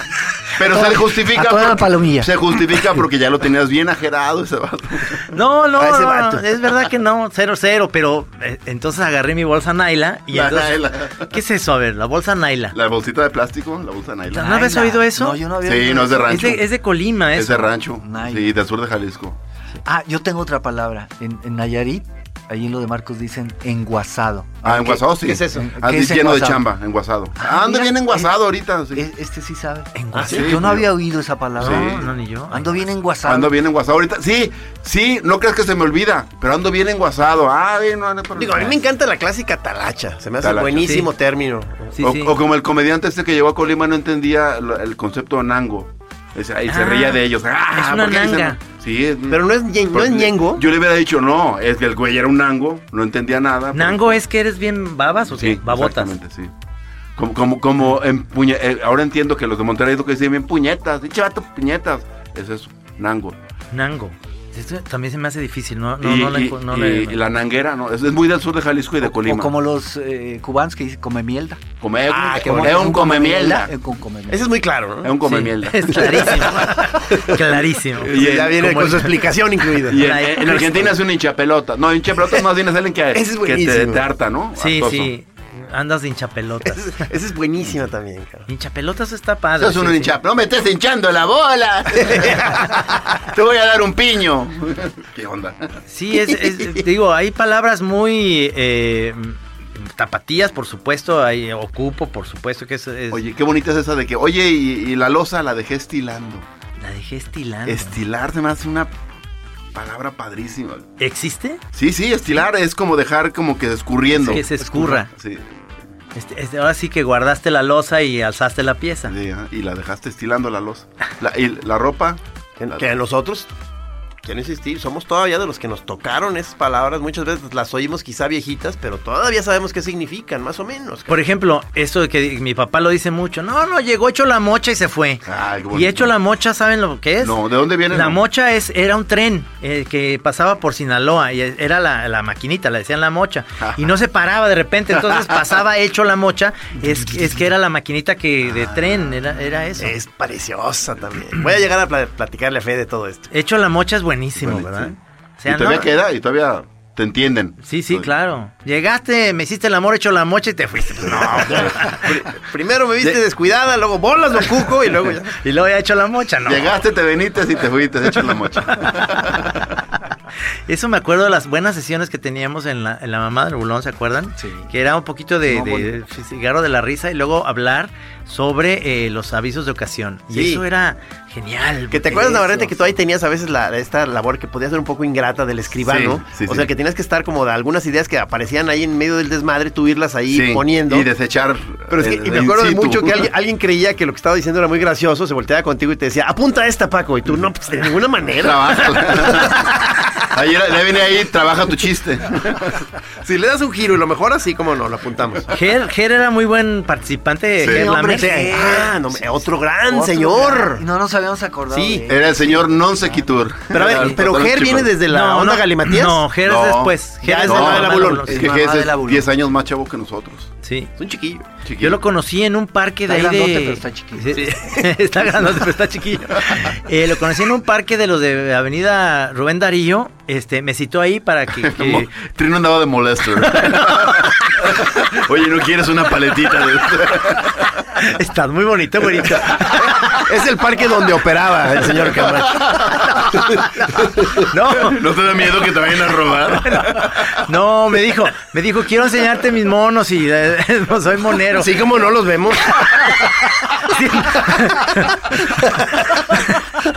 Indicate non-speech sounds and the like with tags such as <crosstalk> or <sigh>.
Pero se justifica. a toda la palomilla. Se justifica porque ya lo tenías bien ajerado ese vato. No, no, A ese no, vato. no, es verdad que no, cero, cero, pero eh, entonces agarré mi bolsa Naila y La entonces- Naila. ¿Qué es eso? A ver, la bolsa Naila. La bolsita de plástico, la bolsa de ¿No nylon. Naila. habías oído eso? No, yo no había Sí, oído no es de eso. rancho. es, de, es de Colima, Es eso. de rancho. Nylon. Sí, del sur de Jalisco. Ah, yo tengo otra palabra. En, en Nayarit, ahí en lo de Marcos dicen enguasado. Ah, enguasado sí. qué es eso? Ah, ¿Qué es lleno de enguasado? chamba, enguasado. Ah, ando mira, bien enguasado es- ahorita. sí. E- Este sí sabe. Enguasado. Ah, sí, yo no yo- había oído esa palabra. Sí. No, no, ni yo. Ando bien enguasado. Ando bien enguasado ahorita. Sí, sí, no crees que se me olvida, pero ando bien enguasado. Ah, bien, no, no, pero- Digo, a mí me encanta la clásica talacha. Se me hace Talacha, buenísimo sí. término. Sí, o, sí. o como el comediante este que llegó a Colima no entendía lo- el concepto de nango. Decía, y se Ah, reía de ellos. Ah, es una ¿por qué dicen nanga. no? Sí, es- Pero no es, ñe- no Porque es ñengo. Yo le hubiera dicho, no, es que el güey era un nango, no entendía nada. Nango es que eres bien babas o Sí, qué? babotas. Exactamente, sí. Como, como, como en puñe- eh, ahora entiendo que los de Monterrey lo que dicen bien puñetas, pinche vato, puñetas. Es eso, nango. Nango. Se Esto también se me hace difícil, no, no, y, no, le y- encu- no y- le- y la nanguera, ¿no? Es, es muy del sur de Jalisco y de Colima. O como los eh, cubanos que dicen come mielda. Come- Ah, es qué un- bonito. es un <laughs> come Eh, mierda. con come mielda. Ese es muy claro, ¿no? Es un come mierda. Es clarísimo. <laughs> clarísimo. Y en- ya viene como con en- su explicación incluida. <laughs> <laughs> Y en, en Argentina es un hinchapelota. No, hinchapelota es más bien es alguien que, Ese es que te, buenísimo. te harta, ¿no? Sí, Hartoso. sí. Andas de hinchapelotas. Esa es buenísima también, cabrón. Hinchapelotas está padre. Sos un sí, sí. hincha- No me estés hinchando <laughs> la bola. <laughs> te voy a dar un piño. ¿Qué onda? Sí, es, es- digo, hay palabras muy eh, tapatías, por supuesto, hay ocupo, por supuesto, que es, es- Oye, qué bonita es esa de que, oye, y, y la losa la dejé estilando. la dejé estilando. Estilar se me hace una palabra padrísima. ¿Existe? Sí, sí, estilar es como dejar como que escurriendo. Que se escurra. Sí, Este- este, ahora sí que guardaste la losa y alzaste la pieza. sí, ajá, y la dejaste estilando la losa. La, y la ropa. Que- la- Que a nosotros, quiero insistir, somos todavía de los que nos tocaron esas palabras. Muchas veces las oímos quizá viejitas, pero todavía sabemos qué significan, más o menos. Por ejemplo, esto de que di- mi papá lo dice mucho. No, no, llegó hecho la mocha y se fue. Ay, Ah, qué y bonito. hecho la mocha, ¿saben lo que es? No, ¿de dónde viene? La No. mocha es, era un tren eh, que pasaba por Sinaloa y era la, la maquinita, la decían la mocha. Y no se paraba de repente, entonces pasaba hecho la mocha. Es, es que era la maquinita que de tren, era, era eso. Es preciosa también. Voy a llegar a pla- platicarle a Fe de todo esto. Hecho la mocha es buenísimo, Buenísimo. ¿verdad? O Y sea, todavía no- queda y todavía te entienden. Sí, sí, claro. Llegaste, me hiciste el amor, hecho la mocha y te fuiste. <laughs> Pues no. Primero me viste descuidada, luego bolas lo cuco y luego ya. y luego ya hecho la mocha, ¿no? Llegaste, te veniste y te fuiste, hecho la mocha. <laughs> Eso me acuerdo de las buenas sesiones que teníamos en la, en la mamá del bulón, ¿se acuerdan? Sí. Que era un poquito de, No, de cigarro de la risa y luego hablar sobre eh, los avisos de ocasión. Y Sí. eso era genial. Que te acuerdas, Navarrete, que tú ahí tenías a veces la- esta labor que podía ser un poco ingrata del escribano. Sí, sí, o sí. sea, que tenías que estar como de algunas ideas que aparecían ahí en medio del desmadre, tú irlas ahí Sí, poniendo. Y desechar. Pero es que eh, y me in acuerdo de situ. mucho que alguien, alguien creía que lo que estaba diciendo era muy gracioso, se volteaba contigo y te decía, apunta esta, Paco. Y tú, no, pues de ninguna manera. Trabaja. <laughs> Ahí era- ya viene ahí, trabaja tu chiste. Si le das un giro y lo mejor así, como no, lo apuntamos. Ger, Ger era muy buen participante. Sí. Ger Sí, Lamer. Hombre, te- ah, no, me- otro gran Otro señor. lugar. Y No nos habíamos acordado. Sí, de él. Era el señor non sequitur. Pero a Era ver, el pero patrón Ger chipper. viene desde la No, onda no, Galimatías. No, Ger No. es después. Ger Ya es es de mamá No, la del mamá abulón. del es abulón. que mamá Ger de la es Bulón. 10 años más chavo que nosotros. Sí. Es un chiquillo. Chiquillo. Yo lo conocí en un parque de Está ahí de... grandote, pero está chiquillo. Sí, <laughs> está grandote, pero está chiquillo. Eh, lo conocí en un parque de los de Avenida Rubén Darío. Este, me citó ahí para <laughs> que... que- <laughs> Mo- Trino andaba <laughs> de molester. Oye, ¿no quieres una paletita? De... Estás muy bonito, güerito. <laughs> Es el parque donde operaba el señor Camacho. No, ¿No te da miedo que te vayan <laughs> a robar? no, me dijo, me dijo, quiero enseñarte mis monos y eh, <laughs> no soy monero. Así como no <laughs> los vemos.